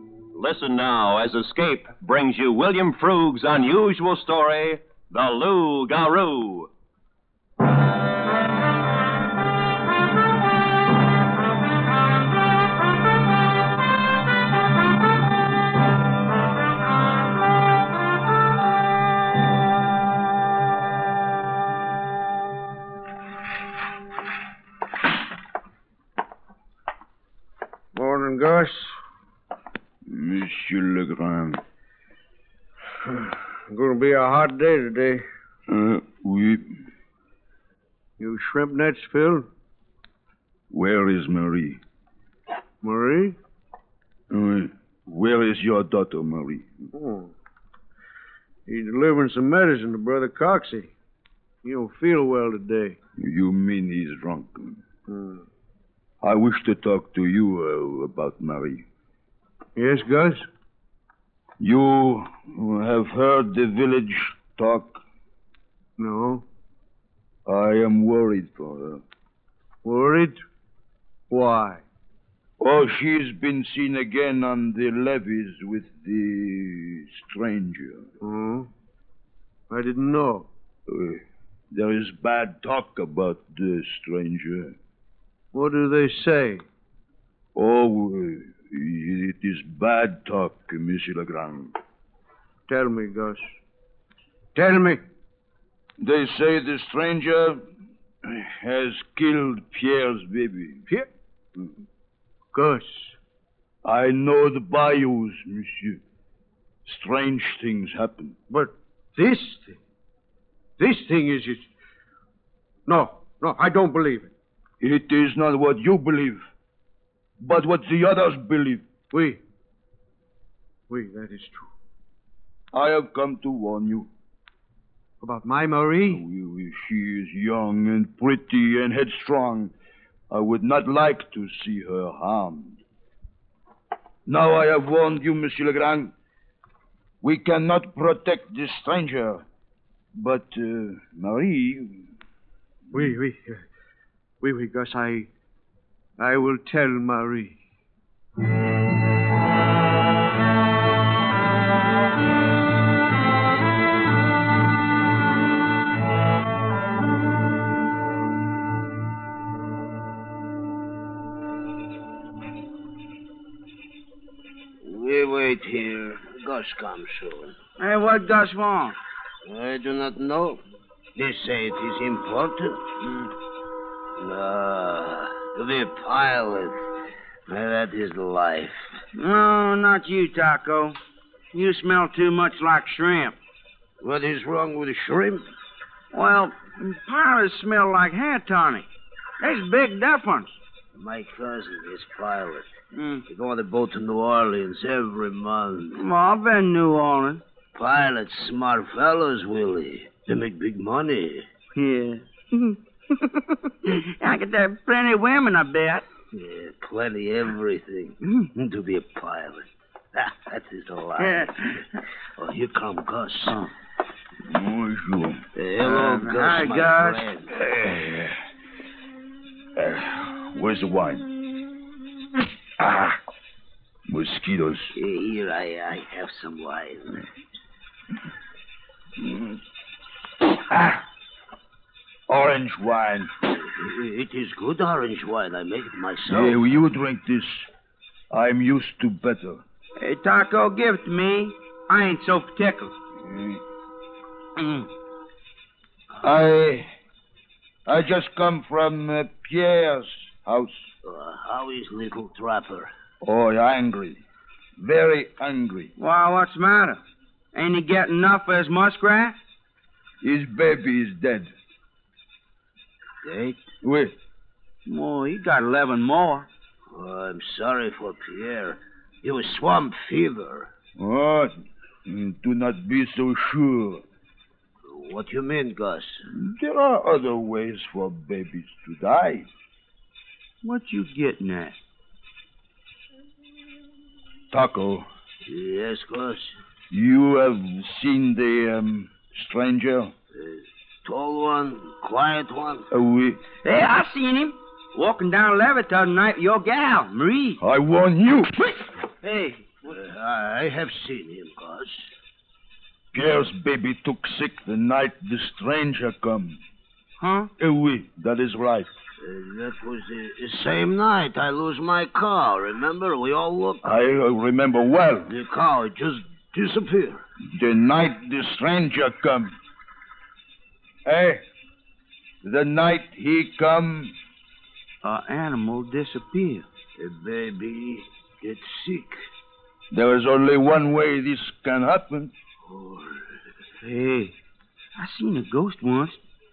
Listen now as Escape brings you William Frug's unusual story, The Lou Garou. Morning, Gus. Monsieur Legrand. Gonna be a hot day today. Uh, oui. You shrimp nets, Phil? Where is Marie? Marie? Uh, where is your daughter, Marie? Oh. He's delivering some medicine to Brother Coxey. He don't feel well today. You mean he's drunk. Hmm. I wish to talk to you uh, about Marie. Yes, Gus? You have heard the village talk. No. I am worried for her. Worried? Why? Oh, she's been seen again on the levees with the stranger. Hmm? I didn't know. Uh, there is bad talk about the stranger. What do they say? Oh, uh, it is bad talk, Monsieur Legrand. Tell me, Gus. Tell me. They say the stranger has killed Pierre's baby. Mm-hmm. Pierre? Gus. I know the bayous, Monsieur. Strange things happen. But this thing. This thing is. is... No, no, I don't believe it. It is not what you believe, but what the others believe. We. We, that is true. I have come to warn you. About my Marie? We- we- She is young and pretty and headstrong. I would not like to see her harmed. Now I have warned you, Monsieur Legrand. We cannot protect this stranger. But uh, Marie, euh, We, we. uh, We, we, Gus, I. I will tell Marie. We wait here. Gosh comes soon. Eh, Hey, what does want? I do not know. They say it is important. Mm. Ah, to be a pilot. Now, that is life. No, not you, Taco. You smell too much like shrimp. What is wrong with shrimp? Well, pilots smell like hair tonic. There's a big difference. My cousin is pilot. Mm. They go on the boat to New Orleans every month. Well, I've been to New Orleans. Pilots, smart fellows, Willie. They make big money. Yeah. I could have plenty of women, I bet. Yeah, plenty everything. To be a pilot. that is the life. Yeah. Oh, here come Gus. Bonjour. Hey, hello, Um, Gus. hi, my Gus. friend. Eh, eh, where's the wine? Ah, mosquitoes. Here, here, I, I have some wine. Ah, orange wine. It is good orange wine. I make it Hey, myself. will you drink this? I'm used to better. Hey, Taco, give it to me. I ain't so particular. Mm. I, I just come from uh, Pierre's house. Uh, how is little trapper? Oh, you're angry, very angry. Why, what's the matter? Ain't he getting enough for his muskrat? His baby is dead. Great. Wait, Well, he got 11 more. Oh, I'm sorry for Pierre. He was swamp fever. what? Mm, Do not be so sure. What you mean, Gus? There are other ways for babies to die. What you getting at? Taco, Yes, Gus. you have seen the um, stranger? Tall one, quiet one. Uh, we, Hey, I seen him walking down Leviton tonight with your gal, Marie. I warn you. Hey, Uh, I have seen him, Gus. Pierre's baby took sick the night the stranger come. huh? Uh, we, that is right. Uh, that was the the same night I lose my car. Remember, we all looked. I uh, remember well. The car just disappeared. The night the stranger come. Hey, the night he come, A animal disappeared. The baby gets sick. there is only one way this can happen. Oh, Hey, I seen a ghost once